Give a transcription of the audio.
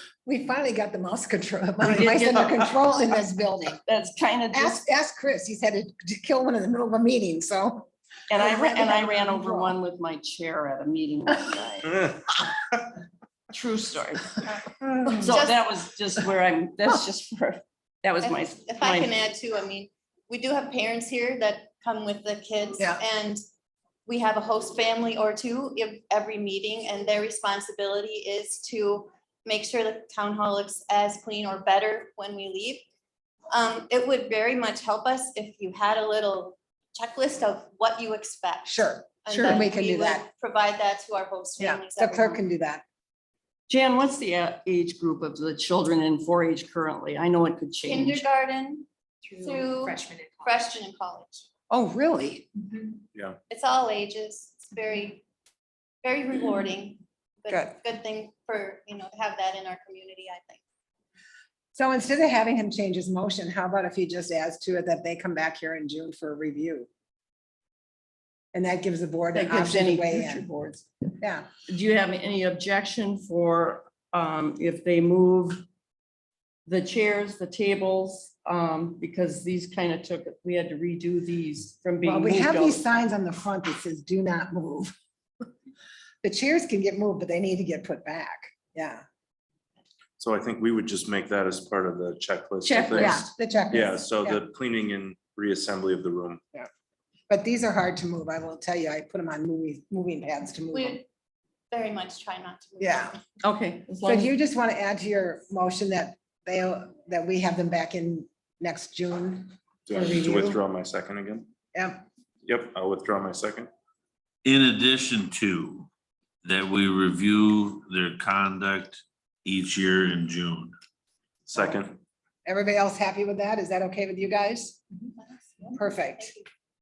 We finally got the mouse control, did mice get- under control in this building. That's kind of just. Ask, ask Chris, he's had to d- kill one in the middle of a meeting, so. And I, Or ran- and I ran random over draw. one with my chair at a meeting last night. True story. So Just- that was just where I'm, that's just where, that was my. If I my- can add too, I mean, we do have parents here that come with the kids. Yeah. And we have a host family or two in every meeting, and their responsibility is to make sure the town hall looks as clean or better when we leave. Um, it would very much help us if you had a little checklist of what you expect. Sure, And sure, then we can do would that. Provide that to our host Yeah, families. the every clerk month. can do that. Jan, what's the uh, age group of the children in four H currently? I know it could change. Kindergarten, through Through freshman and college. freshman and college. Oh, really? it's all ages. It's very, very rewarding. Mm-hmm. Good. Good thing for, you know, to have that in our community, I think. So instead of having him change his motion, how about if he just adds to it that they come back here in June for a review? And that gives the board That an gives option any to weigh future in. boards. Yeah, Do you have any objection for, um, if they move the chairs, the tables, um, because these kind of took, we had to redo these from being well, we moved have out. these signs on the front that says, do not move. The chairs can get moved, but they need to get put back. Yeah, so I think we would just make that as part of the checklist. of Checklist. yeah, things. the checklist. Yeah, so Yeah. the cleaning and reassembly of the room. But these are hard to move. I will tell you, I put them on moving, moving pads to move them. We very much try not to. move Yeah. them. Okay. as So long do as- you just want to add to your motion that they, that we have them back in next June? Do I For need to review. withdraw my second again? Yep, Yep, I'll withdraw my second. In addition to that, we review their conduct each year in June. Second, everybody else happy with that? Is that okay with you guys? Thank Perfect. you.